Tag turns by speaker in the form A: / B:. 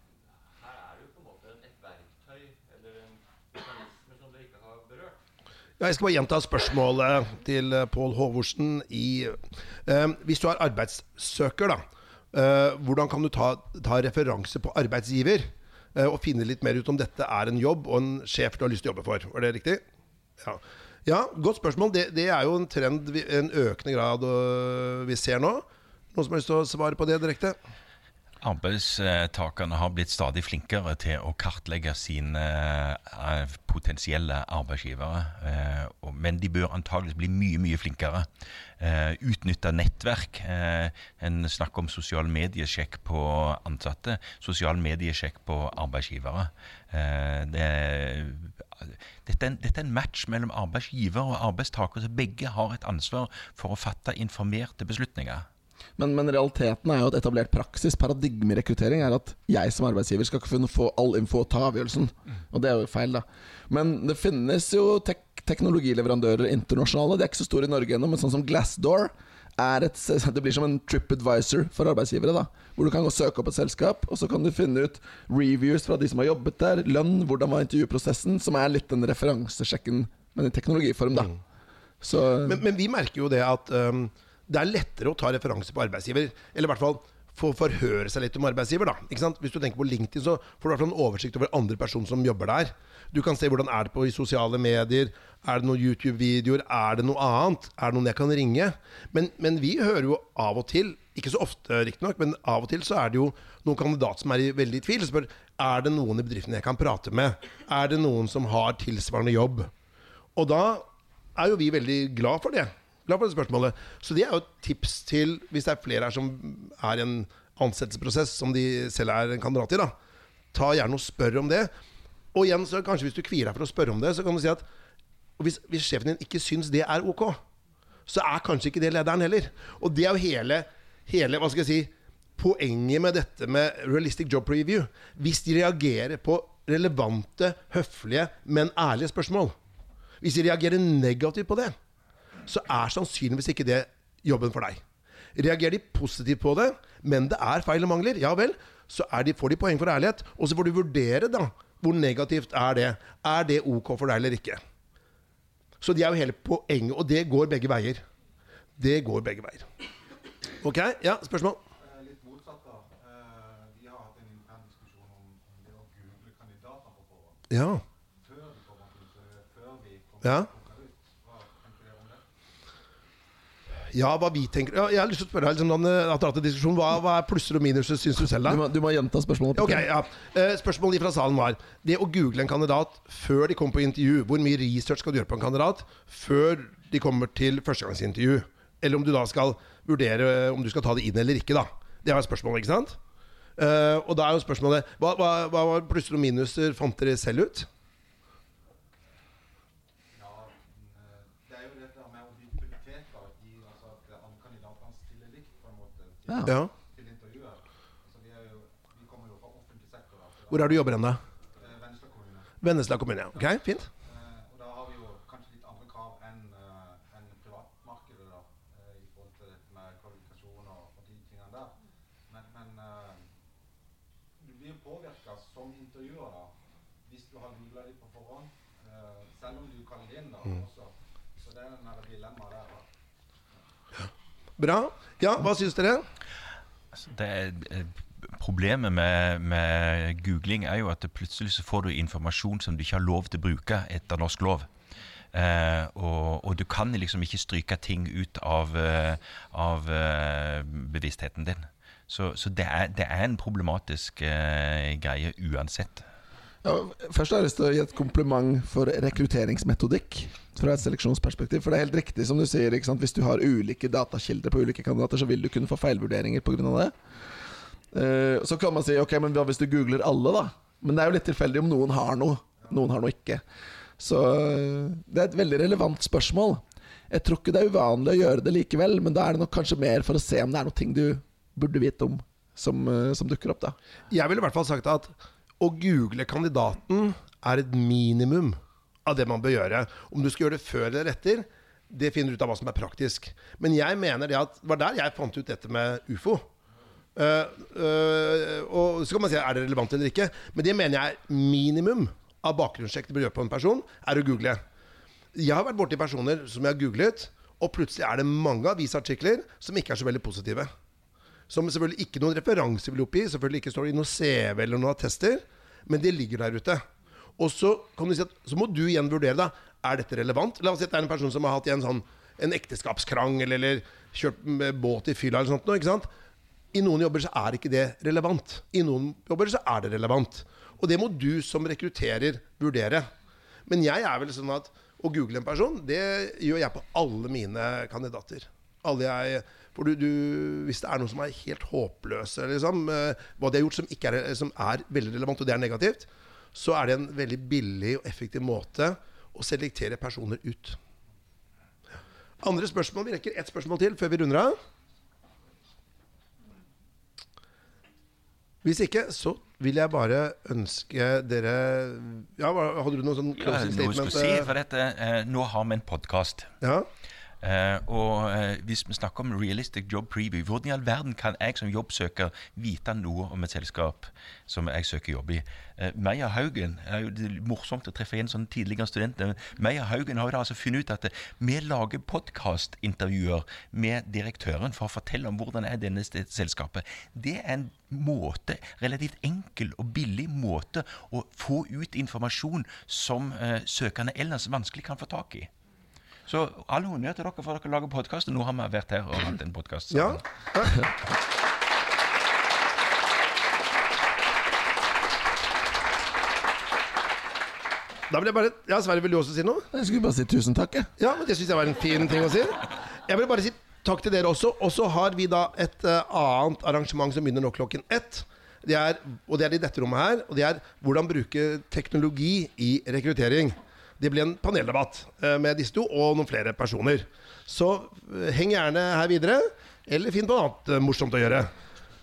A: Her er det jo på en måte et verktøy eller en mekanisme som dere ikke har berørt.
B: Ja, jeg skal bare gjenta spørsmålet til eh, Pål Håvorsen i eh, Hvis du er arbeidssøker, da. eh, hvordan kan du ta, ta referanse på arbeidsgiver? eh, og finne litt mer ut om dette er en jobb og en sjef du har lyst til å jobbe for. Var det riktig? Ja, ja godt spørsmål. Det, det er jo en trend, en økende grad vi ser nå. Noen som har lyst til å svare på det direkte?
C: Arbeidstakerne har blitt stadig flinkere til å kartlegge sine eh, potensielle arbeidsgivere. eh, Men de bør antageligvis bli mye, mye flinkere. Uh, Utnytte nettverk. Eh, en snakker om sosial mediesjekk på ansatte. Sosial mediesjekk på arbeidsgivere. Eh, det, dette, er en, dette er en match mellom arbeidsgiver og arbeidstaker, så begge har et ansvar for å fatte informerte beslutninger.
D: Men, men realiteten er jo at etablert praksis, paradigmerekruttering, er at jeg som arbeidsgiver skal ikke få- få all info og ta avgjørelsen. Og det er jo feil, da. Men det finnes jo tek teknologileverandører internasjonale. De er ikke så store i Norge ennå, men sånn som Glassdoor er et, det blir som en TripAdvisor for arbeidsgivere. da Hvor du kan gå og søke opp et selskap, og så kan du finne ut reviews fra de som har jobbet der, lønn, hvordan var intervjuprosessen, som er litt den referansesjekken, men i teknologiform, da. Så
B: Men, men vi merker jo det at øhm, det er lettere å ta referanse på arbeidsgiver. Eller i hvert fall få forhøre seg litt om arbeidsgiver. da? Hvis du tenker på LinkedIn, så får du i hvert fall en oversikt over andre personer som jobber der. Du kan se hvordan er det på i sosiale medier. Er det noen YouTube-videoer? Er det noe annet? Er det noen jeg kan ringe? Men, men vi hører jo av og til, ikke så ofte riktignok, men av og til så er det jo noen kandidat som er i veldig tvil. Spør er det noen i bedriften jeg kan prate med. Er det noen som har tilsvarende jobb? Og da er jo vi veldig glad for det. Glad på det spørsmålet. Så det er jo et tips til hvis det er flere her som er i en ansettelsesprosess som de selv er en kandidat i. da Ta gjerne og spør om det. Og igjen, så kanskje hvis du kvier deg for å spørre om det, så kan du si at hvis, hvis sjefen din ikke syns det er ok, så er kanskje ikke det lederen heller. Og det er jo hele, hele hva skal jeg si, poenget med dette med realistic job preview. Hvis de reagerer på relevante, høflige, men ærlige spørsmål. Hvis de reagerer negativt på det, så er sannsynligvis ikke det jobben for deg. Reagerer de positivt på det, men det er feil og mangler, ja vel, så de, får de poeng for ærlighet. Og så får du vurdere da, hvor negativt er det. Er det ok for deg eller ikke? Så det er jo hele poenget, og det går begge veier. Det går begge veier. Ok, ja, spørsmål?
E: Eh, Litt motsatt, da. Eh, Vi har hatt en intern diskusjon om, det å google kandidater på forhånd.
B: Ja.
E: Før vi kommer til før vi kommer
B: Ja.
E: til å ut. Hva tenker dere om det?
B: Ja, hva vi tenker ja, Jeg har lyst til å spørre deg, liksom, diskusjon. Hva, hva er plusser og minuser, syns du selv?
D: du
B: da?
D: må, du må gjenta spørsmålet.
B: Ok, ja. Eh, Spørsmålet fra salen var Det å google en kandidat før de kommer på intervju. Hvor mye research skal du gjøre på en kandidat før de kommer til førstegangsintervju? Eller om du da skal vurdere om du skal ta det inn eller ikke. da Det var spørsmålet, ikke sant? Eh, og da er jo spørsmålet Hva, hva, hva var plusser og minuser fant dere selv ut?
E: Ja, men, eh, det er jo dette med audibilitet. da, at de-
D: Ja.
B: Ja.
E: til intervjuer. Så vi, er jo, vi kommer jo fra offentlig sektor. Da, så
B: Hvor er det du jobber hen, da?
E: det Vennesla kommune.
B: Vennesla kommune. ja. Ok, fint.
E: Eh, og da har vi jo kanskje litt andre krav enn privatmarkedet da, i forhold til dette med kvalifikasjon og, de tingene der. Men, men eh, du blir påvirka som intervjuer da, hvis du har googla litt på forhånd, eh, selv om du kaller det inn da også. Så det er der dilemmaet der. da.
B: Bra. Ja, hva syns dere?
C: Altså, Det er, eh, problemet med, med googling er jo at plutselig så får du informasjon som du ikke har lov til å bruke etter norsk lov. Eh, og, og du kan liksom ikke stryke ting ut av, eh, av eh, bevisstheten din. Så, så det, er, det er en problematisk eh, greie uansett.
D: Ja, først har jeg lyst til å gi et kompliment for rekrutteringsmetodikk fra et seleksjonsperspektiv. For det er helt riktig som du sier, hvis du har ulike datakilder på ulike kandidater, så vil du kunne få feilvurderinger pga. det. Eh, så kan man si ok, men hva hvis du googler alle, da? Men det er jo litt tilfeldig om noen har noe. Noen har noe ikke. Så eh, det er et veldig relevant spørsmål. Jeg tror ikke det er uvanlig å gjøre det likevel, men da er det nok kanskje mer for å se om det er noe ting du burde vite om, som, eh, som dukker opp, da.
B: Jeg ville i hvert fall sagt at å google kandidaten er et minimum av det man bør gjøre. Om du skal gjøre det før eller etter, det finner du ut av hva som er praktisk. Men jeg mener det at det var der jeg fant ut dette med ufo. Uh, uh, og så kan man si er det relevant eller ikke, men det mener jeg er minimum av bakgrunnssjekk du bør gjøre på en person, er å google. Jeg har vært borti personer som jeg har googlet, og plutselig er det mange avisartikler som ikke er så veldig positive. Som selvfølgelig ikke noen referanse vil oppgi, selvfølgelig ikke står i noe CV eller noen attester, men det ligger der ute. Og så si at så må du igjen vurdere, da. Er dette relevant? La oss si at det er en person som har hatt en sånn en ekteskapskrangel eller kjørt båt i fylla eller sånt ikke sant? I noen jobber så er ikke det relevant. I noen jobber så er det relevant. Og det må du som rekrutterer vurdere. Men jeg er vel sånn at å google en person, det gjør jeg på alle mine kandidater. Alle jeg, for du, du, hvis det er noe som er helt håpløse, liksom, eh, hva de har gjort som, ikke er, som er veldig relevant, og det er negativt, så er det en veldig billig og effektiv måte å selektere personer ut. Andre spørsmål? Vi rekker ett spørsmål til før vi runder av. Hvis ikke, så vil jeg bare ønske dere Ja, hadde du noe sånn
C: Ja,
B: closing
C: noe jeg skulle si, for dette, eh, nå har vi en podkast.
B: Ja.
C: Eh, og eh, hvis vi snakker om realistic job preview, hvordan i all verden kan jeg som jobbsøker vite noe om et selskap som jeg søker jobb i? Eh, Meyer Haugen er jo det er morsomt å treffe igjen sånn tidligere student. eh, Meyer Haugen har jo da altså funnet ut at vi lager podkastintervjuer med direktøren for å fortelle om hvordan er denne selskapet. Det er en måte, relativt enkel og billig måte å få ut informasjon som eh, søkerne ellers vanskelig kan få tak i. Så all honnør til dere for at dere lager podkast. Nå har vi vært her og hatt en podkast
B: ja. Da vil jeg bare Ja, Sverre, vil du også si noe?
D: Jeg skulle bare si tusen takk, jeg.
B: Ja, men Det syns jeg var en fin ting å si. Jeg vil bare si takk til dere også. Og så har vi da et uh, annet arrangement som begynner nå klokken ett. Det er, og det er i dette rommet her. Og det er hvordan bruke teknologi i rekruttering. Det blir en paneldebatt eh, med disse to og noen flere personer. Så eh, heng gjerne her videre, eller finn på noe annet eh, morsomt å gjøre.